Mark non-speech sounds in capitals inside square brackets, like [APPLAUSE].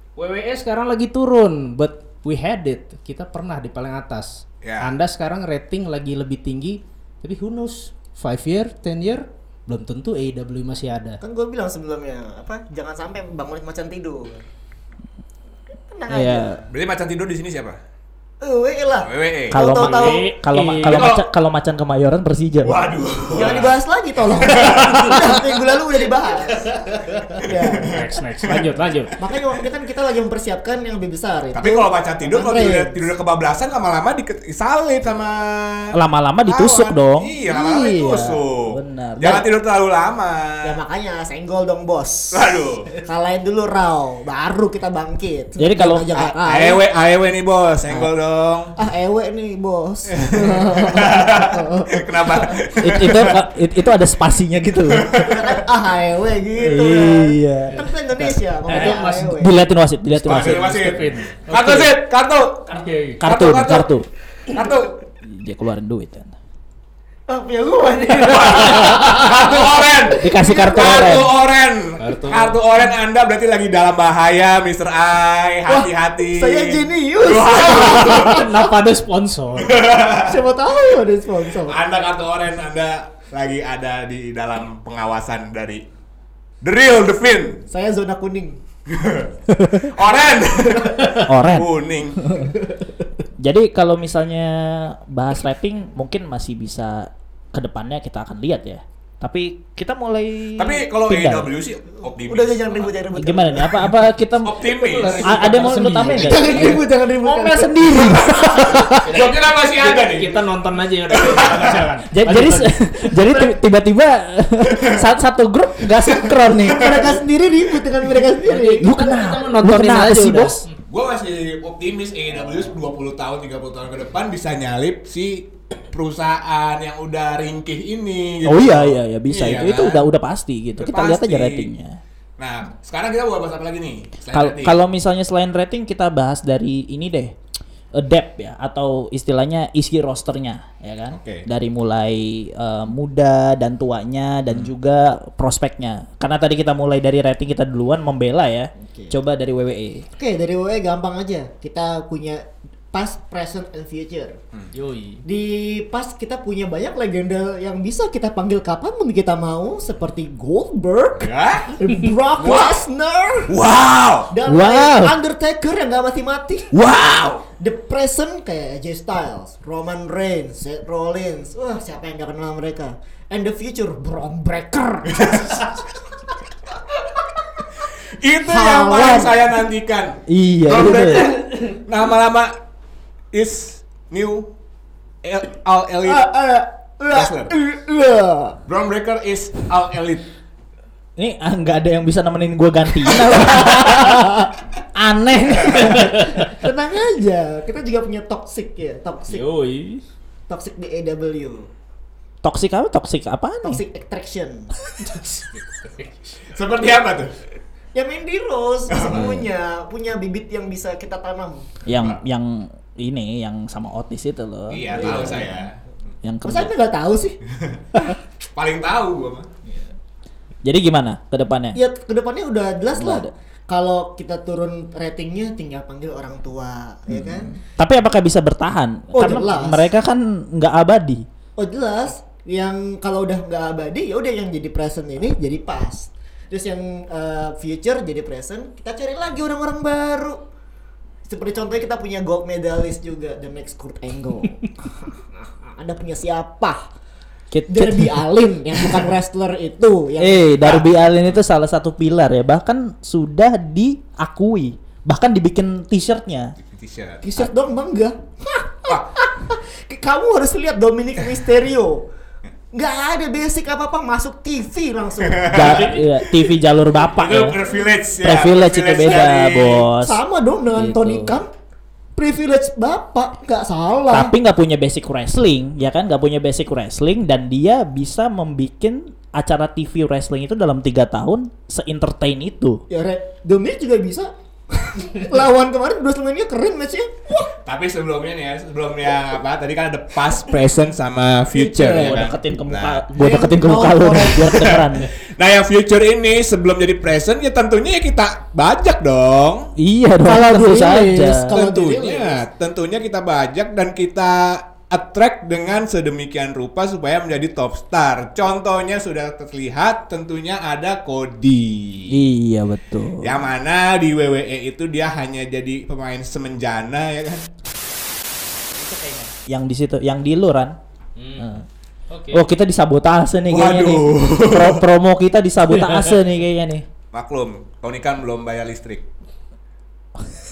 WWE sekarang lagi turun, but we had it. Kita pernah di paling atas. Ya. Anda sekarang rating lagi lebih tinggi, tapi who knows? 5 year, 10 year, belum tentu AEW masih ada. kan gue bilang sebelumnya apa jangan sampai bangunin macan tidur. Tenang aja. Iya. Berarti macan tidur di sini siapa? E. Eh, WWE lah. WWE. Kalau Tahu, ma- tahu. kalau ma- Iya. kalau Kalau- macan kalau macan kemayoran Persija. Bos. Waduh. Jangan dibahas lagi [LAUGHS] tolong. Udah, minggu lalu udah dibahas. Ya. Next, next. [LAUGHS] Lanjut, lanjut. Makanya waktu itu kan kita lagi mempersiapkan yang lebih besar ya. Tapi kalau baca tidur kalau Andre. tidur tidur kebablasan lama-lama disalip sama Lama-lama ditusuk lawan. dong. Iya, lama-lama Iya, ditusuk. benar. Jangan Dan- tidur terlalu lama. Ya makanya senggol dong bos. Waduh. [LAUGHS] Kalahin dulu Raw, baru kita bangkit. Jadi kalau- Jangan- A- jangan kalah. AEW ya. AEW nih bos, senggol [LAUGHS] dong. ah ewe nih bos. Oh. Kenapa? It- itu it- itu ada spasinya gitu [LAUGHS] loh. ah ewe gitu. Iya. Kan kita Indonesia, ngomongnya Eh, Mas, AEW. Diliatin wasit, diliatin wasit. Masih, masih. Stepin. Kartu Oke. sih, kartu. Oke. Kartu, Kartu, kartu. Kartu. Dia keluarin duit kan. Ah punya gua nih. Kartu oren. Dikasih kartu Kartu oren. oren. Kartu. Kartu oranye Anda berarti lagi dalam bahaya, Mr. I. Hati-hati. Saya jenius. [LAUGHS] Kenapa ada sponsor? Siapa tahu ya ada sponsor. Anda kartu oranye Anda lagi ada di dalam pengawasan dari The Real The Fin. Saya zona kuning. [LAUGHS] Oren. Oren. Kuning. Oh, Jadi kalau misalnya bahas rapping mungkin masih bisa kedepannya kita akan lihat ya. Tapi kita mulai Tapi kalau pindah. AEW sih optimis. Udah udah, jangan ribut ya. jangan ribut. gimana nih? Apa apa kita optimis. A- ada yang mau lu tambahin nggak? Jangan ribut jangan ribut. Ngomel Oh, sendiri. ya. Jobnya kan masih ada nih. Kita nonton aja ya. [LAUGHS] udah. Silakan. Ja- jadi Lanjut, lanjut. [LAUGHS] jadi ti- tiba-tiba saat satu grup gak sinkron nih. mereka sendiri ribut dengan mereka sendiri. Lu kenal, kan Kita lu nontonin kenal aja sih udah. bos. Gue masih optimis AEW 20 tahun 30 tahun ke depan bisa nyalip si perusahaan yang udah ringkih ini gitu. Oh iya iya iya bisa Iya itu itu kan? udah udah pasti gitu. Udah Kita lihat aja pasti. ratingnya. Nah, sekarang kita mau bahas apa lagi nih? Selain Kal- rating. kalau misalnya selain rating kita bahas dari ini deh eh, depth ya atau istilahnya isi rosternya ya kan Oke. dari mulai eh, muda dan tuanya dan Hmm. juga prospeknya karena tadi kita mulai dari rating kita duluan membela ya coba dari E. WWE Oke dari WWE gampang aja. Kita punya past, present, and future. Yoi. Di pas kita punya banyak legenda yang bisa kita panggil kapanpun kita mau seperti [LAUGHS] Goldberg, ya? Brock Lesnar, Wow. dan Wow. Undertaker yang gak mati-mati. Wow. The Present kayak AJ Styles, Roman Reigns, Seth Rollins, wah siapa yang gak kenal mereka? And the future Braun [LAUGHS] Breaker. Itu yang Halan. paling saya nantikan. Iya, Don itu Black, deh. Lama-lama is new El- all elite. Ah, ah, ah, Wrestler. ah. Brown Breaker is all elite. ini ah, nggak ada yang bisa nemenin gua [LAUGHS] gantiin apa? aneh nih. Tenang aja, kita juga punya toxic ya, toxic, Yoi. toxic di AW, toxic apa toxic apa nih toxic attraction. Seperti apa tuh? ya Mandy [LAUGHS] Rose semuanya punya bibit yang bisa kita tanam. yang yang ini yang sama Otis itu loh Iya, tahu saya. yang kerja. Masa anda nggak tahu [LAUGHS] sih? Paling tahu gua mah. Iya. jadi gimana ke depannya Ya kedepannya udah jelas Udah ada. lah. Kalau kita turun ratingnya tinggal panggil orang tua, ya kan? Tapi apakah bisa bertahan? Oh, Karena jelas. mereka kan nggak abadi. Oh jelas, yang kalau udah nggak abadi ya udah yang jadi present ini jadi past. Terus yang eh, future jadi present, kita cari lagi orang-orang baru. Seperti contohnya kita punya gold medalist juga, the next Kurt [LAUGHS] Angle. Anda punya siapa? Kit- Derby kit- Alin yang bukan wrestler itu. Yang eh, Darby Allin itu salah satu pilar ya. Bahkan sudah diakui, bahkan dibikin t-shirtnya. Iya. T-shirt. T-shirt dong bangga. Kamu harus lihat Dominic Mysterio. Nggak ada basic apa-apa masuk TV langsung. Ja- iya, TV jalur bapak Itu ya. privilege ya. Privilege itu beda, dari- bos. Sama dong dengan Gitu. Tony Khan. Privilege bapak nggak salah. Tapi nggak punya basic wrestling, ya kan? Nggak punya basic wrestling dan dia bisa membikin acara TV wrestling itu dalam tiga tahun se-entertain itu. ya Re, Dominic juga bisa. [LAUGHS] Lawan kemarin Broslemania keren matchnya. Wah, Tapi sebelumnya nih ya, sebelum yang apa? Tadi kan ada past, present sama future ya Gua kan? deketin ke muka, Nah, gua deketin ke muka lu nih, biar kedengeran. Nah yang future ini sebelum jadi present ya tentunya ya kita bajak dong. Iya dong, Kalau tentu dirilis, saja. kalau- tentunya, dirilis. tentunya kita bajak dan kita attract dengan sedemikian rupa supaya menjadi top star. Contohnya sudah terlihat, tentunya ada Cody. Iya betul. Yang mana di WWE itu dia hanya jadi pemain semenjana ya kan? yang di situ yang di luran Hmm. Oke. oh kita disabotase nih kayaknya nih Waduh. Pro- promo kita [LAUGHS] disabotase nih kayaknya nih Maklum, Tony Khan belum bayar listrik.